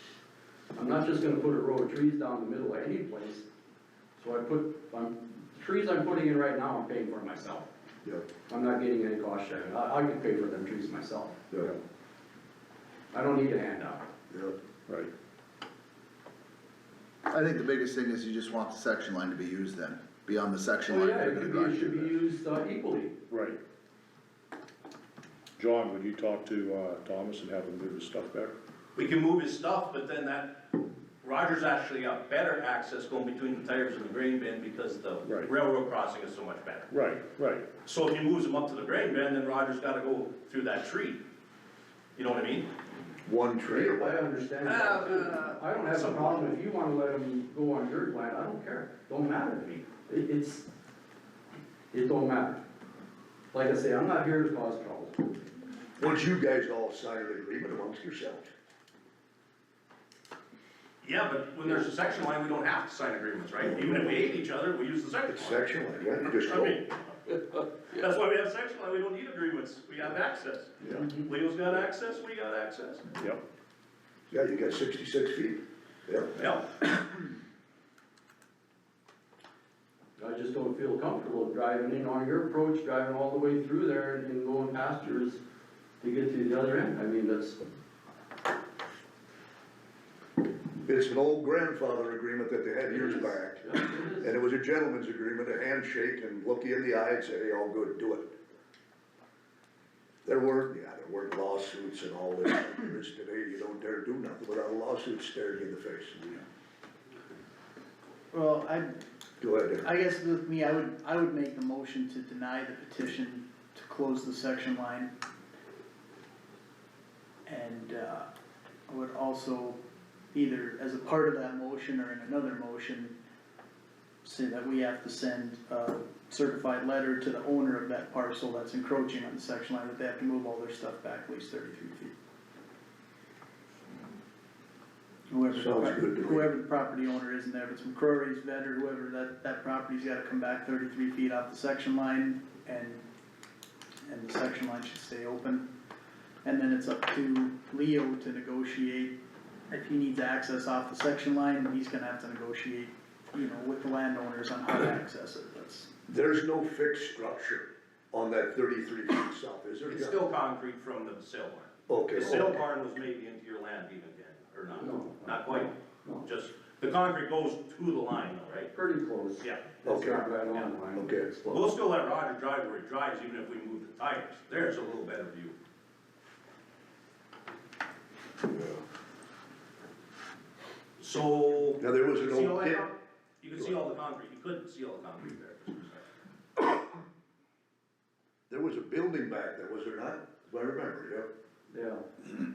I'm not just gonna put a row of trees down the middle of any place. So I put, I'm, trees I'm putting in right now, I'm paying for myself. yep, I'm not getting any cost sharing. I, I can pay for them trees myself. yep, I don't need a handout. yep. Right. I think the biggest thing is you just want the section line to be used then, beyond the section Well, line. Oh, yeah, they're it gonna could be, it drive should through be used uh, equally. Right. John, would you talk to, uh, Thomas and have him move his stuff back? We can move his stuff, but then that, Roger's actually got better access going between the tires and the grain bin because the Right. railroad crossing is so much better. Right, right, So if he moves him up to the grain bin, then Roger's gotta go through that tree. You know what I mean? One I tree. understand that too. Uh, I don't have a some- problem if you wanna let them go on your land, I don't care, don't matter to me, it, it's, it don't matter. Like I say, I'm not here to cause trouble, Once you guys all sign an agreement amongst yourselves. Yeah, but when there's a section line, we don't have to sign agreements, right? Even if we hate each other, we use the section It's line. section line, yeah, you just I go. mean, That's why we have section line, we don't need agreements, we have access. Yeah, Leo's got access, we got access. yep, yeah, you got sixty-six feet, yeah. Yeah, I just don't feel comfortable driving in on your approach, driving all the way through there and- and going past yours to get to the other end, I mean, that's, It's an old grandfather agreement that they had years back, yeah, it and is. it was a gentleman's agreement, a handshake and look you in the eye and say, hey, all good, do it. There were, yeah, there were lawsuits and all this, there is today, you don't dare do nothing without a lawsuit staring you in the face. Well, I, Go ahead, Eric. I guess with me, I would, I would make the motion to deny the petition to close the section line. And, uh, I would also, either as a part of that motion or in another motion, say that we have to send a certified letter to the owner of that parcel that's encroaching on the section line, that they have to move all their stuff back at least thirty-three feet. Whoever, the Sounds good to pro- me. whoever the property owner is in there, if it's McCrory's vet or whoever, that, that property's gotta come back thirty-three feet off the section line and, and the section line should stay open. And then it's up to Leo to negotiate, if he needs access off the section line, he's gonna have to negotiate, you know, with the landowners on how to access it, that's. There's no fixed structure on that thirty-three feet south, is there? it's still concrete from the sale barn. Okay. Oh, The sale barn was maybe into your land even then, or not? No. Not quite, No. just, the concrete goes to the line though, right? Pretty close. Yeah. It's Okay. not right on the line. Okay. It's close. We'll still let Roger drive where he drives, even if we move the tires, there's a little better view. So. Now, there was you an can see all old that pit, con- You can see all the concrete, you couldn't see all the concrete there. there was a building back there, was there not? If I remember, Yeah,